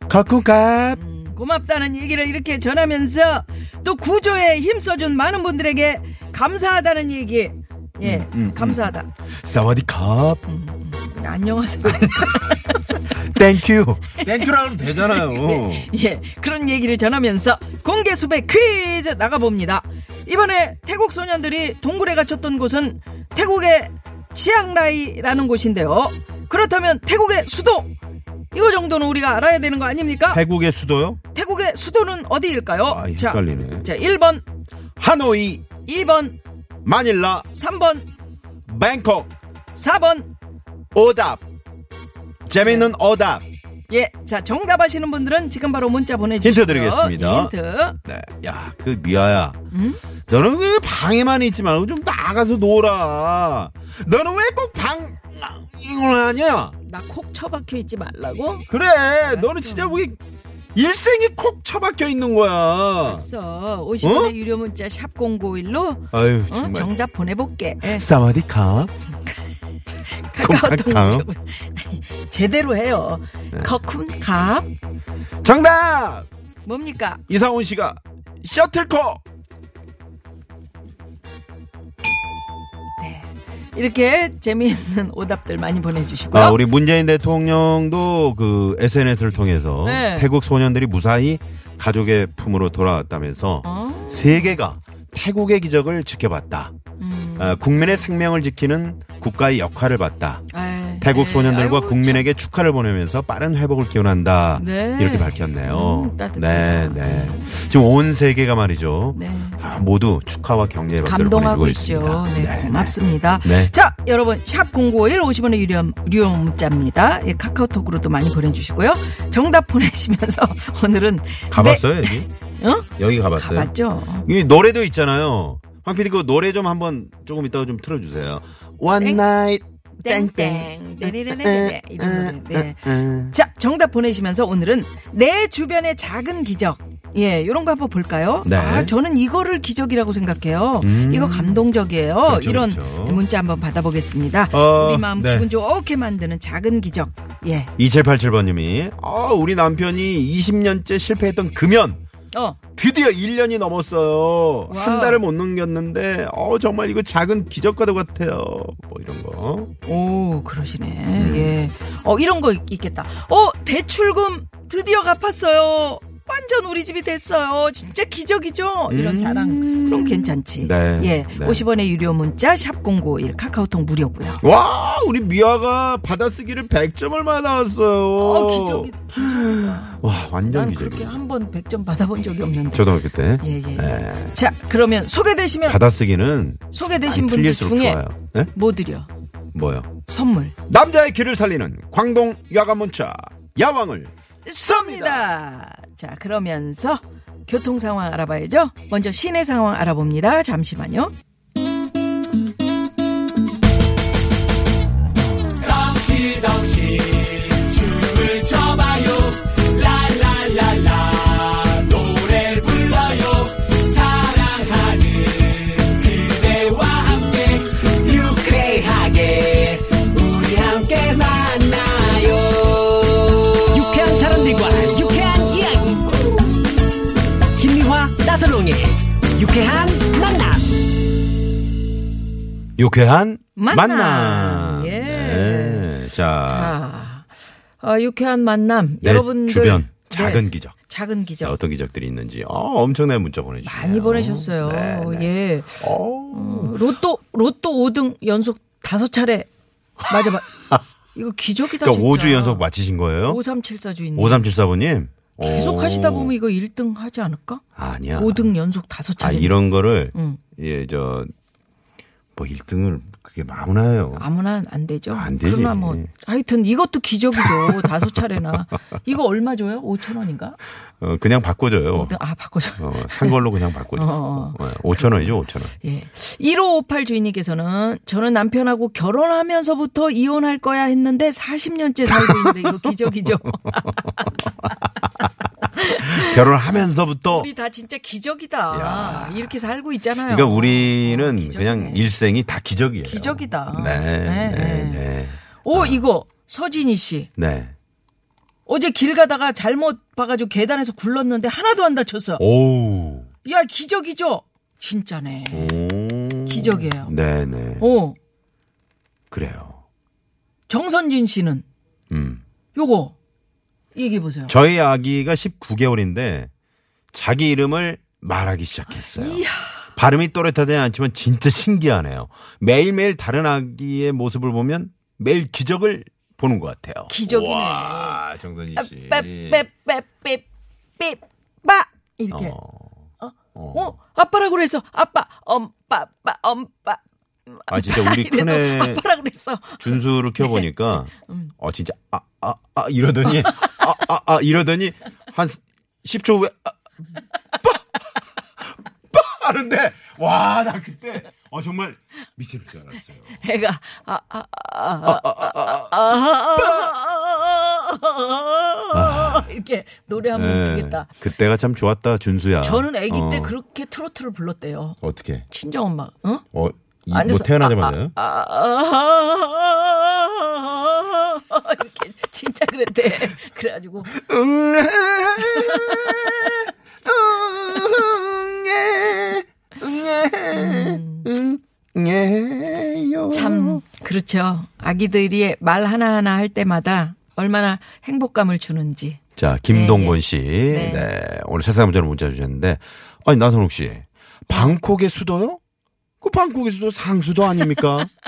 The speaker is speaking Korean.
커쿤캅. 음, 고맙다는 얘기를 이렇게 전하면서 또 구조에 힘써준 많은 분들에게 감사하다는 얘기 예 감사하다 사와디캅. 안녕하세요 땡큐. 땡큐라 하면 되잖아요. 예, 그런 얘기를 전하면서 공개 수배 퀴즈 나가봅니다. 이번에 태국 소년들이 동굴에 갇혔던 곳은 태국의 치앙라이라는 곳인데요. 그렇다면 태국의 수도 이거 정도는 우리가 알아야 되는 거 아닙니까? 태국의 수도요? 태국의 수도는 어디일까요? 아, 헷갈리네. 자, 자, 1번, 하노이, 2번, 마닐라, 3번, 뱅콕, 4번. 오답. 재미있는 오답. 예, 자 정답 아시는 분들은 지금 바로 문자 보내주세요. 예, 힌트 드리겠습니다. 힌트. 네. 야, 그 미아야. 너는 왜 방에만 있지 말고 좀 나가서 놀아. 너는 왜 꼭 방, 이걸 하냐? 나 콕 쳐박혀 있지 말라고. 그래. 너는 진짜 우리 일생이 콕 처박혀 있는 거야. 있어. 50원의 어? 유료 문자 샵 0951로 아유, 어? 정말. 네. 정답 보내볼게. 예. 사와디캅. 카카오톡 카카오. 쪽으로. 제대로 해요. 네. 커쿤캅 정답! 뭡니까? 이상훈 씨가 셔틀콕! 이렇게 재미있는 오답들 많이 보내주시고요. 아, 우리 문재인 대통령도 그 SNS를 통해서 네. 태국 소년들이 무사히 가족의 품으로 돌아왔다면서 어? 세계가 태국의 기적을 지켜봤다. 음. 아, 국민의 생명을 지키는 국가의 역할을 봤다. 아이, 태국 네. 소년들과 아이고, 국민에게 축하를 보내면서 빠른 회복을 기원한다. 네. 이렇게 밝혔네요. 음, 네, 따뜻하다. 네. 지금 온 세계가 말이죠. 네. 아, 모두 축하와 격려의 박수를 감동하고 보내주고 있죠. 있습니다. 네, 고맙습니다. 네. 자, 여러분 샵 0951 50원의 유료, 유료 문자입니다. 예, 카카오톡으로도 많이 보내주시고요. 정답 보내시면서 오늘은 가봤어요, 여기? 네, 어? 여기 가봤어요? 가봤죠. 이 노래도 있잖아요. 황 PD 그 노래 좀 한번 조금 이따가 좀 틀어주세요. One 땡. night. 땡땡 네네네네 이런 노래. 네. 자, 정답 보내시면서 오늘은 내 주변의 작은 기적. 예, 요런 거 한번 볼까요? 네. 아, 저는 이거를 기적이라고 생각해요. 음. 이거 감동적이에요. 그렇죠, 이런 그렇죠. 문자 한번 받아보겠습니다. 어, 우리 마음 네. 기분 좋게 만드는 작은 기적. 예. 2787번님이, 아, 우리 남편이 20년째 실패했던 금연. 어, 드디어 1년이 넘었어요. 한 와우. 달을 못 넘겼는데, 어, 정말 이거 작은 기적과도 같아요. 뭐 이런 거. 오, 그러시네. 음. 예. 어, 이런 거 있- 있겠다. 어, 대출금 드디어 갚았어요. 완전 우리 집이 됐어요. 진짜 기적이죠? 이런 음. 자랑. 그럼 괜찮지. 네. 예. 네. 50원의 유료 문자, 샵0951, 카카오톡 무료고요 와, 우리 미아가 받아쓰기를 100점을 받아왔어요. 어, 기적이, 와, 완전 난 그렇게 기적이. 한 번 100점 받아본 적이 없는데. 초등학교 때. 예, 예. 네. 자, 그러면 소개되시면, 받아쓰기는 소개되신 많이 분들 틀릴수록 중에 좋아요. 네? 뭐 드려? 뭐요? 선물. 남자의 길을 살리는 광동 야간 문자 야왕을 쏩니다. 자, 그러면서 교통 상황 알아봐야죠. 먼저 시내 상황 알아봅니다. 잠시만요. 깜찍 유쾌한 만남. 만남. 예. 네. 자, 자, 어, 유쾌한 만남. 내 여러분들 주변 네, 작은 기적. 작은 기적 어떤 기적들이 있는지 어, 엄청난 문자 보내주셨어요. 많이 보내셨어요. 네, 네. 예. 어, 어, 로또 로또 5등 연속 다섯 차례 맞아 맞. 이거 기적이다 그러니까 진짜. 5주 연속 맞히신 거예요? 5374 주인님. 음. 5374번님. 계속 하시다 보면 이거 1등 하지 않을까? 아니야. 5등 음. 연속 다섯 아, 차례. 이런 거를, 응. 예, 저, 뭐 1등을 그게 아무나요. 아무나 안 되죠. 안 되지. 그러면 뭐 하여튼 이것도 기적이죠. 다섯 차례나. 이거 얼마 줘요? 5천 원인가? 어, 그냥 바꿔줘요. 아 바꿔줘. 어, 산 걸로 그냥 바꿔줘. 어, 어, 5천 원이죠, 5천 원. 예. 1558 주인님께서는 저는 남편하고 결혼하면서부터 이혼할 거야 했는데 40년째 살고 있는데 이거 기적이죠. 결혼하면서부터 우리 다 진짜 기적이다. 야. 이렇게 살고 있잖아요. 그러니까 우리는 어, 기적이네. 그냥 일생이 다 기적이에요. 기적이다. 네, 네, 네, 네. 네. 네. 오 이거 서진희 씨 어제 길 가다가 잘못 봐가지고 계단에서 굴렀는데 하나도 안 다쳤어. 오우. 야 기적이죠. 진짜네. 오. 기적이에요. 네, 네. 오 그래요. 정선진 씨는 음. 요거 얘기해 보세요. 저희 아기가 19개월인데 자기 이름을 말하기 시작했어요. 발음이 또렷하지 않지만 진짜 신기하네요. 매일매일 다른 아기의 모습을 보면 매일 기적을 보는 것 같아요. 기적이네. 아, 와, 정선희 씨. 빼빼빼빼빼빠 이렇게. 어. 어? 아빠라고 그랬어. 아빠, 엄빠빠, 엄빠. 아, 진짜 우리 이래도 큰애 아빠라고 그랬어. 준수를 네. 켜보니까 음. 어 진짜 아 아 아 이러더니 아 아 아 이러더니 한 10초 후에 아, 빠! 빠! 하는데 와 나 그때 어 정말 미칠 줄 알았어요. 애가 아, 아, 아, 아, 아, 아, 아, 이렇게 노래하면 예, 되겠다. 그때가 참 좋았다 준수야. 저는 아기 때 어, 그렇게 트로트를 불렀대요. 어떻게 친정 엄마. 응? 어? 이, 뭐 앉아서 태어나자마자요? 아, 아, 아, 아, 아, 이렇게 진짜 그랬대. 그래가지고 응애 응애 응애 응애요 음. 참 그렇죠. 아기들이 말 하나하나 할 때마다 얼마나 행복감을 주는지. 자, 김동건 씨. 네. 네. 오늘 세상 문자로 문자 주셨는데, 아니, 나선옥 씨. 방콕의 수도요? 그 방콕의 수도 상수도 아닙니까?